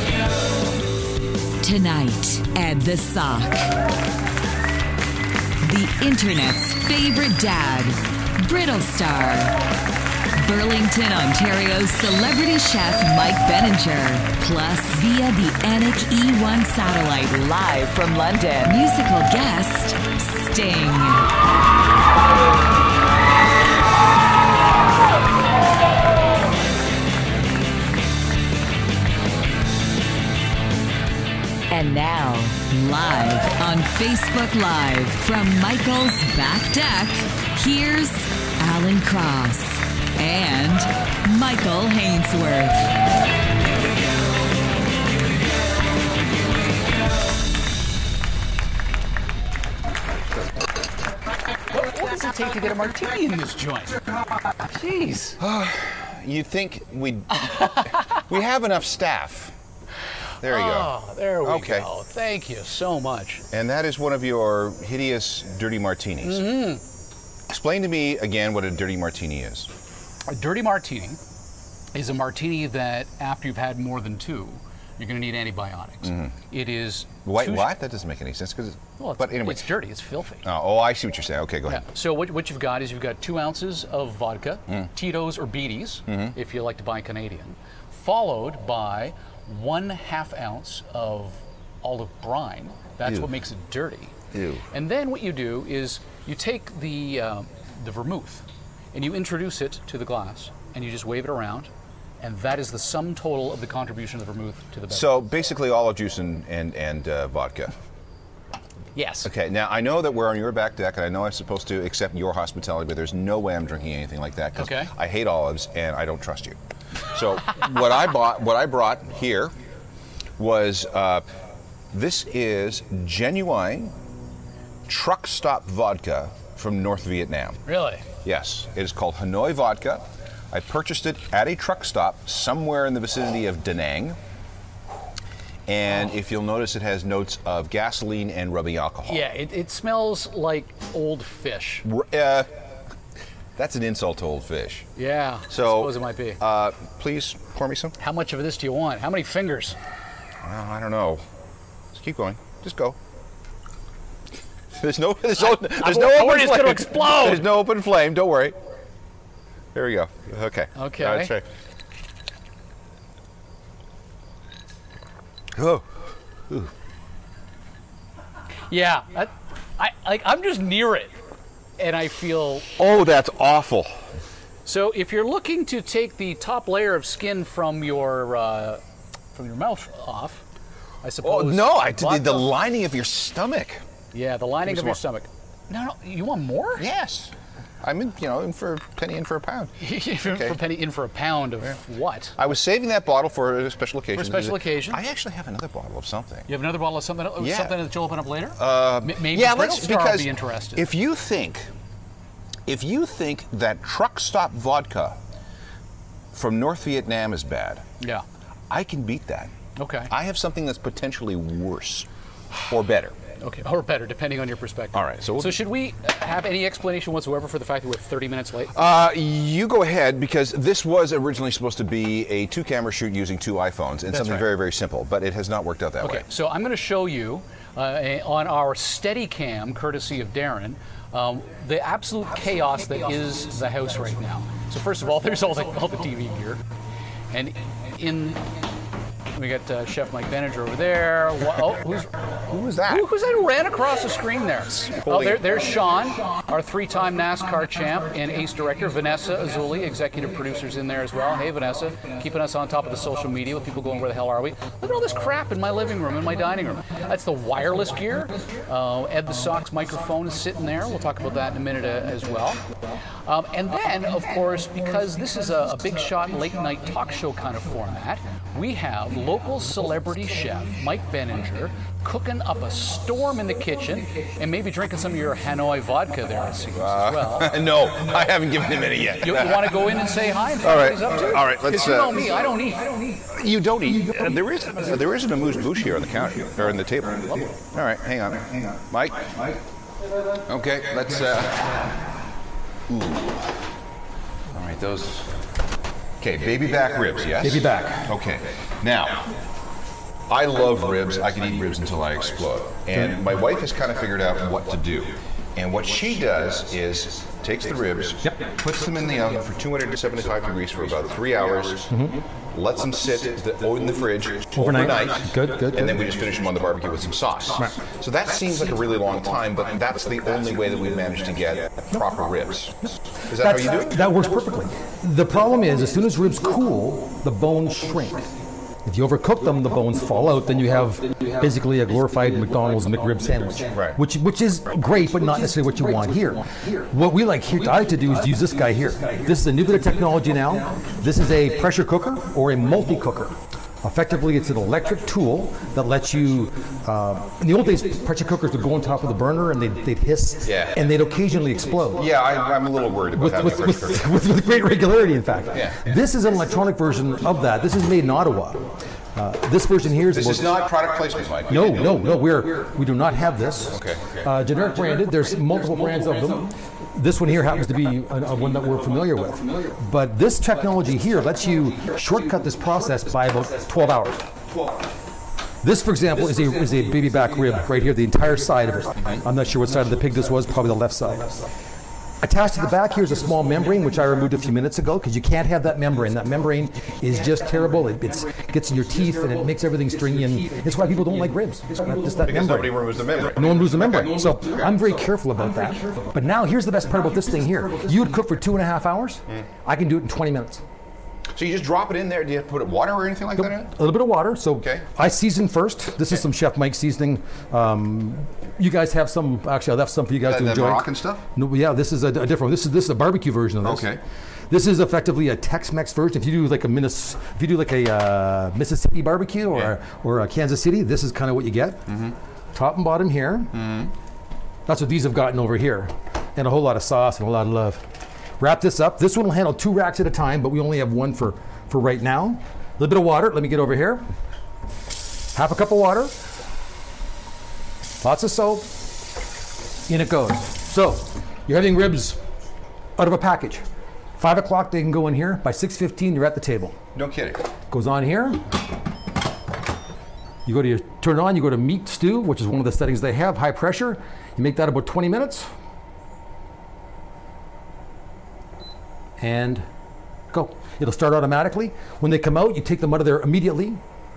Tonight at the Sock. The internet's favorite dad, Brittle Star. Burlington, Ontario's celebrity chef Mike Benninger, plus via the Anik E1 satellite live from London. Musical guest Sting. And now, live on Facebook Live from Michael's back deck, here's Alan Cross and Michael Hainsworth. What does it take to get a martini in this joint? Jeez. You think we we have enough staff? There you Oh, there we Okay. go. Thank you so much. go. And that is one of your hideous dirty martinis. Mm-hmm. Explain to me again what a dirty martini is. A dirty martini is a martini that after you've had more than two, you're going to need antibiotics. It is Mm-hmm. Wait, two- what? That doesn't make any sense. Because, Well, it's, but anyway. it's dirty. It's filthy. oh, oh, I see what you're saying. Okay, go Yeah. ahead. So what, what you've got is you've got two ounces of vodka, Mm. Tito's or Beatty's, Mm-hmm. if you like to buy Canadian, followed by one half ounce of olive brine. That's Ew. what makes it dirty. Ew. And then what you do is you take the uh, the vermouth, and you introduce it to the glass, and you just wave it around, and that is the sum total of the contribution of the vermouth to the beverage. So basically, olive juice and and, and uh, vodka. yes. Okay. Now I know that we're on your back deck, and I know I'm supposed to accept your hospitality, but there's no way I'm drinking anything like that. 'cause Okay. I hate olives, and I don't trust you. So what I bought, what I brought here, was uh, this is genuine truck stop vodka from North Vietnam. Really. Yes, it is called Hanoi Vodka. I purchased it at a truck stop somewhere in the vicinity of Da Nang. And if you'll notice, it has notes of gasoline and rubbing alcohol. Yeah. It, it smells like old fish. R- Uh, that's an insult to old fish. Yeah. I So, suppose it might be. Uh, please pour me some. How much of this do you want? How many fingers? Well, Uh, I don't know. Just keep going. Just go. There's no. There's no. There's no I'm open worried it's flame. gonna explode. There's no open flame. Don't worry. There we go. Okay. Okay. Now let's try. Oh, Yeah. That, I like. I'm just near it, and I feel. oh, that's awful. So if you're looking to take the top layer of skin from your uh, from your mouth off, I Oh suppose. no! I did vodka- the lining of your stomach. Yeah, the lining Give of me your some stomach. No, no. You want more? Yes. I'm in. You know, in for a penny, in for a pound. for a penny in for a pound of what? I was saving that bottle for a special occasion. special occasion? I actually have another bottle of something. You have another bottle of something. else- Yeah. Something that you'll open up later. Uh, maybe yeah, Brittle let's Star because will be interested. if you think if you think that truck stop vodka from North Vietnam is bad, yeah. I can beat that. Okay. I have something that's potentially worse or better. Okay, or better, depending on your perspective. All right, so we'll- should we have any explanation whatsoever for the fact that we're 30 minutes late? Uh, you go ahead because this was originally supposed to be a two-camera shoot using two iPhones and something right. very, very simple, but it has not worked out that okay, way. so I'm going to show you uh, a- on our Steadicam, courtesy of Darren, um, the absolute chaos that is the house right now. So first of all, there's all the all the TV gear, and in we got uh, Chef Mike Benninger over there. Wha- Oh, who's Who was that? Who- Who's that who ran across the screen there? Oh, there, there's Sean, our three-time NASCAR champ and ace director. Vanessa Azuli, executive producer's in there as well. Hey, Vanessa, keeping us on top of the social media with people going, where the hell are we? Look at all this crap in my living room, in my dining room. That's the wireless gear. Uh, Ed the Sock's microphone is sitting there. We'll talk about that in a minute uh, as well. Um, and then, of course, because this is a, a big shot late night talk show kind of format, we have local celebrity chef, Mike Benninger, cooking up a storm in the kitchen and maybe drinking some of your Hanoi vodka there, it seems, Ah. as well. no, I haven't given him any yet. You, want to go in and say hi and find out All what right, he's up to? all right, let's, 'Cause you uh, know me, I don't eat. I don't eat. You don't eat. Uh, there is uh, there is an amuse bouche here on the counter or on the table. All right, hang on, hang on, Mike. Okay, let's. Uh, ooh. All right, those. Okay, baby back ribs. Yes. Baby back. Okay, now. I love ribs. I can eat ribs until I explode. And my wife has kind of figured out what to do. And what she does is takes the ribs, Yep. puts them in the oven for 275 degrees for about three hours, lets them sit the, in the fridge Mm-hmm. Overnight. overnight, Good, good, and then we good. just finish them on the barbecue with some sauce. Right. So that seems like a really long time, but that's the only way that we've managed to get proper ribs. Is that how you do it? That works perfectly. The problem is, as soon as ribs cool, the bones shrink. If you overcook them, the bones fall out. Then you have basically a glorified McDonald's McRib sandwich, Right. which which is great, but not necessarily what you want here. What we like here, I like to do is use this guy here. This is a new bit of technology now. This is a pressure cooker or a multi cooker. Effectively, it's an electric tool that lets you. Uh, in the old days, pressure cookers would go on top of the burner and they'd, they'd hiss, Yeah. and they'd occasionally explode Yeah, I, I'm a little worried about with, having with, a with, pressure cooker. with, with great regularity, in fact. Yeah. This is an electronic version of that. This is made in Ottawa. Uh, this version here is. This the is most- not product placement, Mike. no, no, no. We're we do not have this. Okay, okay. Uh, generic branded. There's multiple brands of them. This one here happens to be a, a one that we're familiar with. But this technology here lets you shortcut this process by about 12 hours. This, for example, is a, is a baby back rib right here, the entire side of it. I'm not sure what side of the pig this was, probably the left side. Attached to the back here is a small membrane, which I removed a few minutes ago because you can't have that membrane. That membrane is just terrible. It it's, gets in your teeth and it makes everything stringy, and it's why people don't like ribs. It's not just that Because nobody membrane. removes the membrane. No one moves the membrane. So I'm very careful about that. But now here's the best part about this thing here. You would cook for two and a half hours. I can do it in 20 minutes. So you just drop it in there. Do you have to put it water or anything like that in? A little bit of water. So Okay. I season first. This is some Chef Mike seasoning. Um, you guys have some. Actually, I left some for you guys That- to Uh, that enjoy. Moroccan stuff? No, yeah, this is a, a different. This is this is a barbecue version of this. Okay. This is effectively a Tex-Mex version. If you do like a Minnes, if you do like a uh, Mississippi barbecue or or a Kansas City, this is kind of what you get. Top and bottom here. That's what these have gotten over here, and a whole lot of sauce and a lot of love. Wrap this up. This one will handle two racks at a time, but we only have one for for right now. A little bit of water. Let me get over here. Half a cup of water. Lots of soap. In it goes. So you're having ribs out of a package. Five o'clock they can go in here. By six fifteen you're at the table. No kidding. Goes on here. You go to your turn it on, you go to meat stew, which is one of the settings they have, high pressure. You make that about 20 minutes. And go. It'll start automatically. When they come out, you take them out of there immediately.